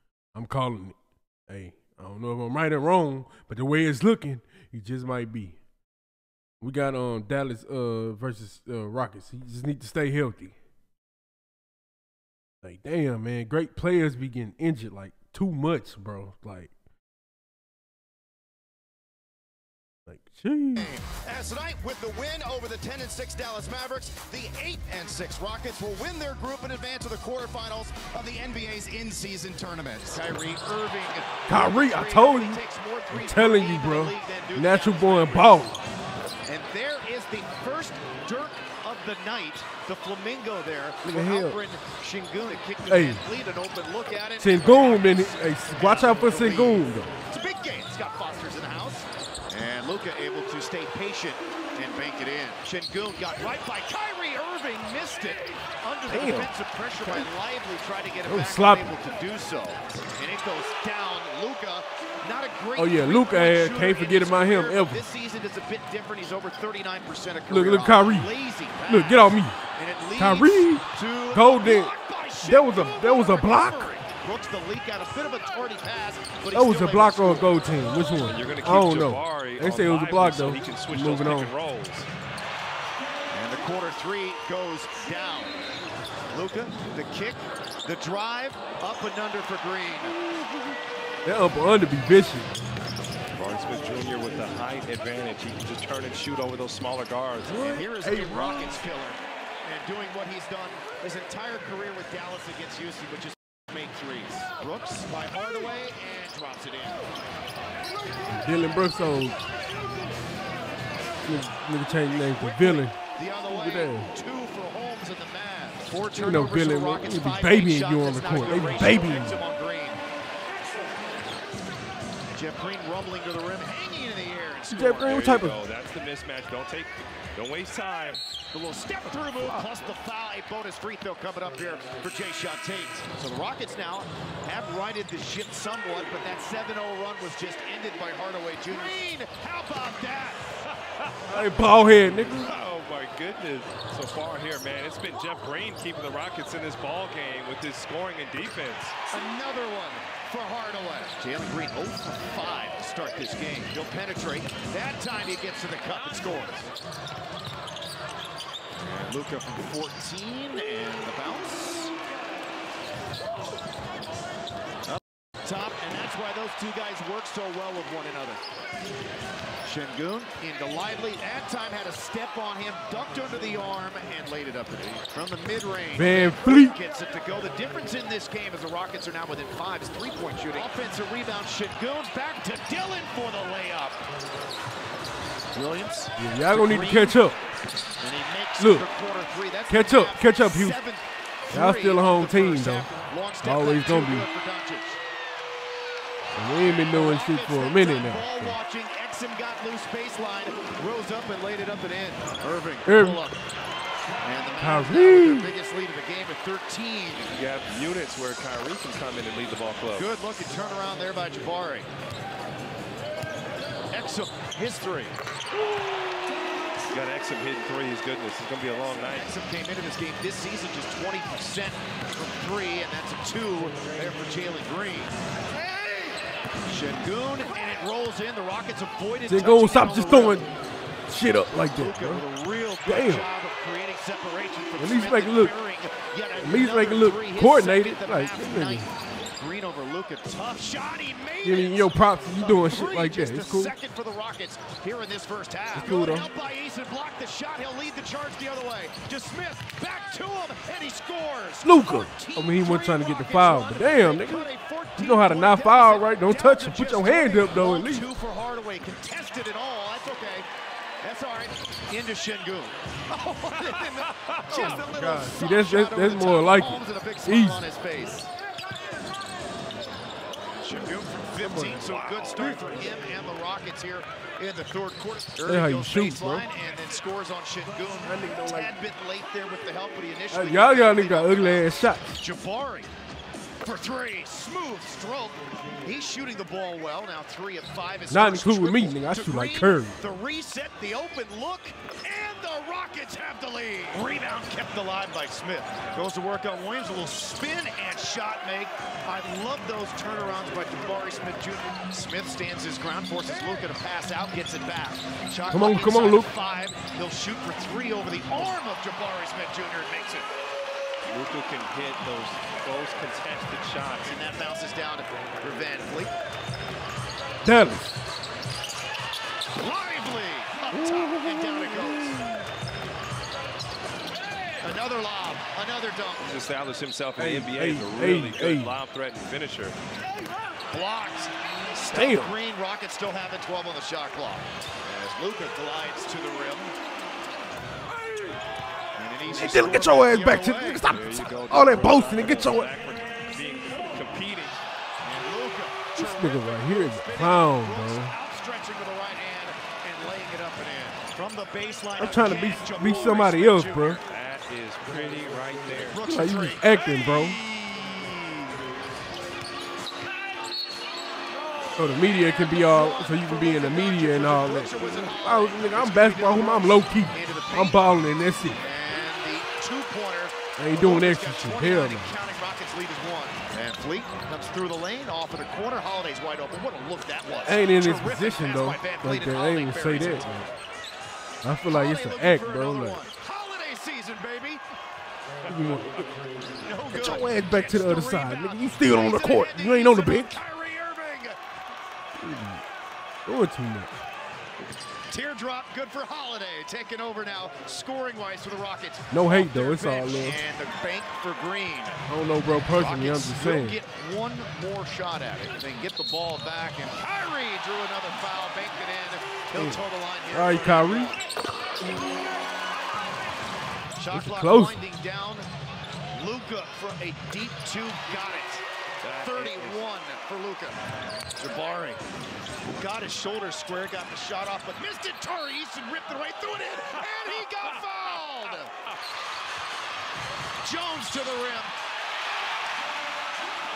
I'm calling it. Hey, I don't know if I'm right or wrong, but the way it's looking, he just might be. We got um Dallas uh versus uh, Rockets. He just need to stay healthy. Like, damn, man, great players be getting injured like too much, bro. Like, like, jeez. As tonight, with the win over the 10 and 6 Dallas Mavericks, the 8 and 6 Rockets will win their group and advance to the quarterfinals of the NBA's in-season tournament. Kyrie Irving. Kyrie, I told you. I'm telling you, bro. Natural born ball. And there is the first Dirk of the night. The flamingo there. Look for at him. Alperen Şengün to kick the Hey. lead. An open look at it. Sengun, then hey, watch out for Sengun though. It's a big game. Scott Foster's in the house. And Luka able to stay patient and bank it in. Sengun got right by Kyrie Irving, missed it. Under the Damn. defensive pressure by Lively, tried to get it was back, sloppy. unable to do so. And it goes down. Luka, not a great Oh, yeah, Luka, eh, can't forget about him ever. This season is a bit different. He's over 39% of Look, career look, off. Kyrie. Look, get off me. And it leads Kyrie, block That was a that was a block. Brooks the leak out a bit of a tardy pass, but That was a able block to or a goal team. Which one? You're going to keep I don't know. They say it was a lively block so though. he can switch Moving those on. and rolls. And the quarter three goes down. Luka, the kick, the drive, up and under for Green. That upper under be vicious. Barnes Smith Jr. with the height advantage. He can just turn and shoot over those smaller guards. And here is Hey, a Rockets killer. And doing what he's done his entire career with Dallas against Houston, which is make threes. Brooks by Hardaway and drops it in. Dillon Brooks old. Nigga, the name to Villain. The other way, two for Holmes and the Mavs. Four You know turnovers for the Rockets, he be babying you on the court. They be babying on. Jeff Green rumbling to the rim, hanging in the air. Jeff. Green, what type of. That's the mismatch. Don't take, don't waste time. The little step through move plus the foul. A bonus free throw coming up here for Jae'Sean Tate. So the Rockets now have righted the ship somewhat, but that 7-0 run was just ended by Hardaway Jr. Green, how about that? hey, ball head, nigga. Oh, My goodness. So far here, man, it's been Jeff Green keeping the Rockets in this ball game with his scoring and defense. Another one for Hardaway. Jalen Green 0 for 5 to start this game. He'll penetrate. That time he gets to the cup and scores. And Luka from 14 and the bounce. Up top, and that's why those two guys work so well with one another. Sengun into Lively. That time had a step on him, ducked under the arm, and laid it up and. From the mid-range. VanVleet. Gets it to go. The difference in this game is the Rockets are now within five is three-point shooting. Offensive rebound. Sengun back to Dillon for the layup. Williams. Yeah, y'all gonna need to catch up. And he makes Look. quarter three. That's Catch up, catch up, Houston. Y'all still a home team, though. half. Long step Always gonna too be. Good. And we ain't been doing shit for a minute now. Ball watching. Exum got loose baseline. Rose up and laid it up and in. Irving. Irving. Pull up. And the Mavs now Kyrie. their biggest lead of the game at 13. You have units where Kyrie can come in and lead the ball club. Good looking turnaround there by Jabari. Exum, his three. You got Exum hitting threes. Goodness, it's going to be a long night. Exum came into this game this season just 20% from three, and that's a two there for Jalen Green. Sengun, and it rolls in. The Rockets avoided Then go stop just throwing shit up like that, bro. real Damn. job of creating separation from At least make it look- at least make it look coordinated. Like, Mavs this nigga- Green over Luka, tough shot. He made Give me it. your props. You doing shit like that. It's cool. second for the Rockets here in this first half. It's cool, though. help by Eason, block the shot. He'll lead the charge the other way. To Smith, back to him, and he scores. Luka. I mean, he wasn't trying to get the foul, but damn, nigga. You know how to not foul, right? Don't touch him. Put your hand up, though, at least. Two for Hardaway, contested it all. That's okay. That's all right. Into Sengun. Oh, just a oh, little God. See, that's- that's- that's more like it. Holmes and a big Easy. On his face. Sengun from 15, so good start for him and the Rockets here in the third quarter. Irving how you goes shoot, bro. baseline and then scores on Sengun. nigga don't like- Tad bit late there with the help, but he Hey, initially. Y'all y'all niggas got ugly ass shots. Jabari for three. Smooth stroke. He's shooting the ball well. Now three of five. His Not first including me, nigga. I to shoot like Green. Curry. The reset, the open look, and the the Rockets have the lead. Rebound kept alive by Smith. Goes to work on Williams, a little spin and shot make. I love those turnarounds by Jabari Smith Jr. Smith stands his ground, forces Luka to pass out, gets it back. Shot Come on, come on, inside Luke. Five. He'll shoot for three over the arm of Jabari Smith Jr. and makes it. Luka can hit those those contested shots. And that bounces down to Van Fleet. Dallas. Lively up top and down it goes. Another lob, another dunk. He's established himself in Hey, the NBA hey, as a really hey, good hey. lob threat and finisher. Blocked. Steph Damn. Green, Rockets still have it 12 on the shot clock. As Luka glides to the rim. And an easy Hey, Dillon, get your ass the back other to way. stop There you go. all that boasting and get your Backward, being competing. And Luka, This nigga right here is a clown, bro. Outstretching with the right hand and laying it up and in. From the baseline. I'm trying to be be somebody else, bro. That is pretty right there. Brooks Like you three. acting, bro. So the media can be all, so you can be in the media and all that. I was, nigga, I'm basketball, hoop, I'm low key. I'm balling and that's it. And. I ain't doing extra shit. 29 Hell and no. Counting Rockets lead is one. And Fleet comes through the lane, off of the corner. Holiday's wide open. What a look that was. I ain't in his position though. by VanVleet Like and that, I ain't Holiday even say that. Man. I feel like it's an act, bro. Like, one. Holiday season, baby. No get your ass back to the other side, nigga. You still on the court. You ain't on the bench. Doing too much. Teardrop, good for Holiday. Taking over now, scoring-wise for the Rockets. No hate, though. It's all love. And the bank for Green. I don't know, bro. Personally, I'm Rockets just saying. get one more shot at it. They can get the ball back, and Kyrie drew another foul, banked it in. He'll mm. toe the line here. All right, Kyrie. Shot clock close. winding down. Luka for a deep two, got it. 31 for Luka. Jabari got his shoulders square, got the shot off, but missed it. Tari Eason ripped it right through it in, and he got fouled. Jones to the rim.